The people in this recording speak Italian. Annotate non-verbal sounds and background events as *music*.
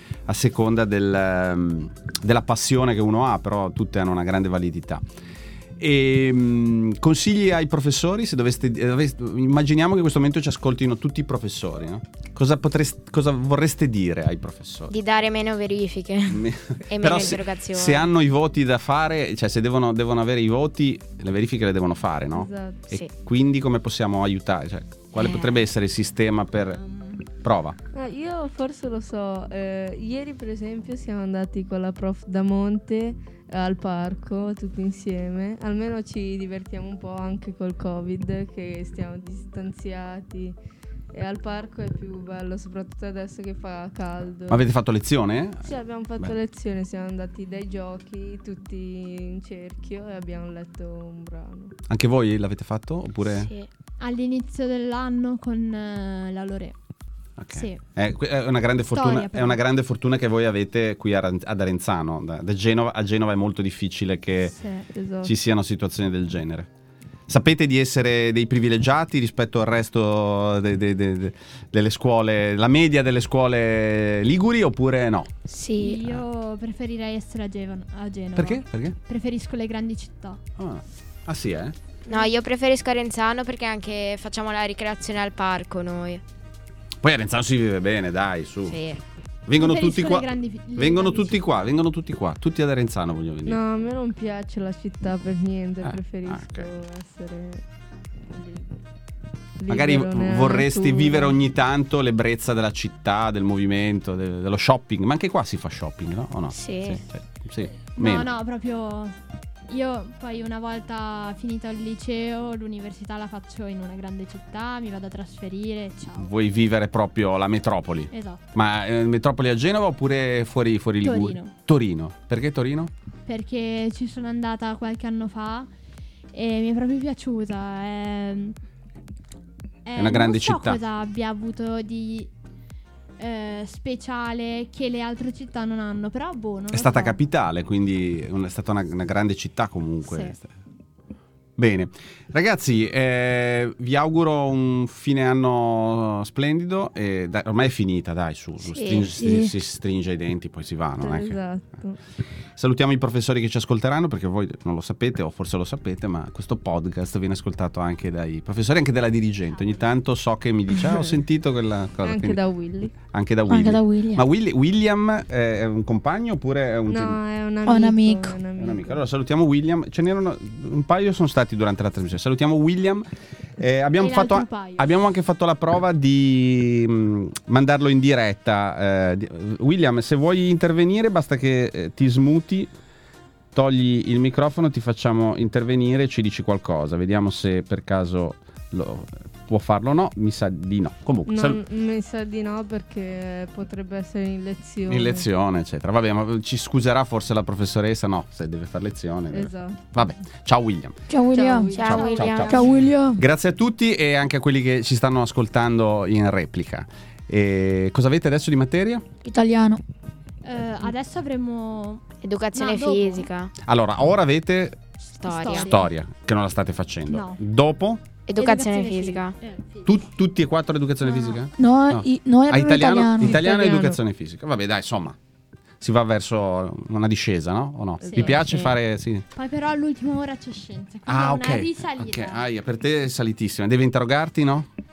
a seconda del, ehm, della passione che uno ha, però tutte hanno una grande validità. E, mm, consigli ai professori se doveste, eh, doveste- immaginiamo che in questo momento ci ascoltino tutti i professori no? cosa, potreste, cosa vorreste dire ai professori Di dare meno verifiche. Me- E Però meno se, interrogazioni. se hanno i voti da fare cioè se devono, devono avere i voti le verifiche le devono fare no? Esatto. e sì. quindi come possiamo aiutare Cioè, quale Eh. potrebbe essere il sistema per Ehm, prova Ah, io forse lo so, eh, ieri per esempio siamo andati con la prof da Monte eh, al parco tutti insieme, almeno ci divertiamo un po' anche col Covid che stiamo distanziati e al parco è più bello, soprattutto adesso che fa caldo. ma avete fatto lezione? Sì, abbiamo fatto Beh. lezione, siamo andati dai giochi tutti in cerchio e abbiamo letto un brano. anche voi l'avete fatto? oppure? Sì. All'inizio dell'anno con eh, la Lore. Ok. Sì. Eh, que- È, una grande Storia, fortuna, è però. una grande fortuna che voi avete qui a Ran- ad Arenzano. Da, da Genova, a Genova è molto difficile che Eh, Sì. Esatto. ci siano situazioni del genere. Sapete di essere dei privilegiati rispetto al resto de- de- de- de- delle scuole, la media delle scuole liguri oppure no? Sì. Io preferirei essere a, Gevan- a Genova. Perché? Perché? Preferisco le grandi città. Ah, ah, sì, eh? No, io preferisco Arenzano perché anche facciamo la ricreazione al parco noi. Mm. Poi a Arenzano si vive bene, dai, su. Sì. Vengono tutti Preferisco le qua. grandi fi- le Vengono grandi tutti qua, vengono tutti qua, tutti ad Arenzano voglio venire. No, a me non piace la città per niente, Ah, preferisco ah, ok. essere... li- Magari libero nella vorresti natura. vivere ogni tanto l'ebbrezza della città, del movimento, de- dello shopping, ma anche qua si fa shopping, no? O no? Sì. Sì, sì, No, meno. no, proprio. Io poi una volta finito il liceo, l'università la faccio in una grande città, mi vado a trasferire, ciao. Vuoi vivere proprio la metropoli? Esatto, Ma eh, metropoli a Genova oppure fuori, fuori Liguria? Torino. Torino. Perché Torino? Perché ci sono andata qualche anno fa e mi è proprio piaciuta. È, È una grande non so città. cosa abbia avuto di eh, speciale che le altre città non hanno, però boh, non È lo stata so. capitale, quindi è una- è stata una, una grande città comunque. Sì. Bene, ragazzi, eh, vi auguro un fine anno splendido. e dai, ormai è finita, dai, su, su, Sì, string- sì. Si, si stringe i denti, poi si va. Non è che- Eh, Esatto. Salutiamo i professori che ci ascolteranno perché voi non lo sapete o forse lo sapete, ma questo podcast viene ascoltato anche dai professori, anche dalla dirigente. Ogni tanto so che mi dice, *laughs* ah, ho sentito quella cosa. Anche quindi- da Willy. anche da Anche Willy. da William. Ma Willy- William è un compagno oppure è un... gen- No, è un amico. Ho un amico. è un è un amico. Allora salutiamo William, ce n'erano un paio sono stati durante la trasmissione. Salutiamo William Eh, abbiamo, E fatto a- l'altro paio. abbiamo anche fatto la prova di mh, mandarlo in diretta. eh, di- William, se vuoi intervenire, basta che eh, ti smuti, togli il microfono, ti facciamo intervenire e ci dici qualcosa. Vediamo se per caso lo- può farlo o no. Mi sa di no. Comunque, sal- Non, mi sa di no perché potrebbe essere in lezione. in lezione, eccetera. Vabbè, ma ci scuserà forse la professoressa? No, se deve fare lezione. deve- Esatto. Vabbè, ciao William. Ciao William. Ciao, Ciao, William. ciao, Ciao William. Grazie a tutti e anche a quelli che ci stanno ascoltando in replica. E cosa avete adesso di materia? Italiano. Eh, adesso avremo Educazione No, dopo. fisica, Allora, ora avete storia. Storia. storia, che non la state facendo. No. Dopo, Educazione fisica. Eh, fisica. tu- tutti e quattro educazione No, no. fisica? Noi, No. i- noi Ah, abbiamo italiano, italiano, Italiano. e educazione fisica. Vabbè, dai, insomma, si va verso una discesa, no? O no? Sì, Vi piace sì. fare... Sì. Poi però all'ultima ora c'è scienza. Quindi è Ah, una ok. risalita. ok. Ah, per te è salitissima. Devi interrogarti, no?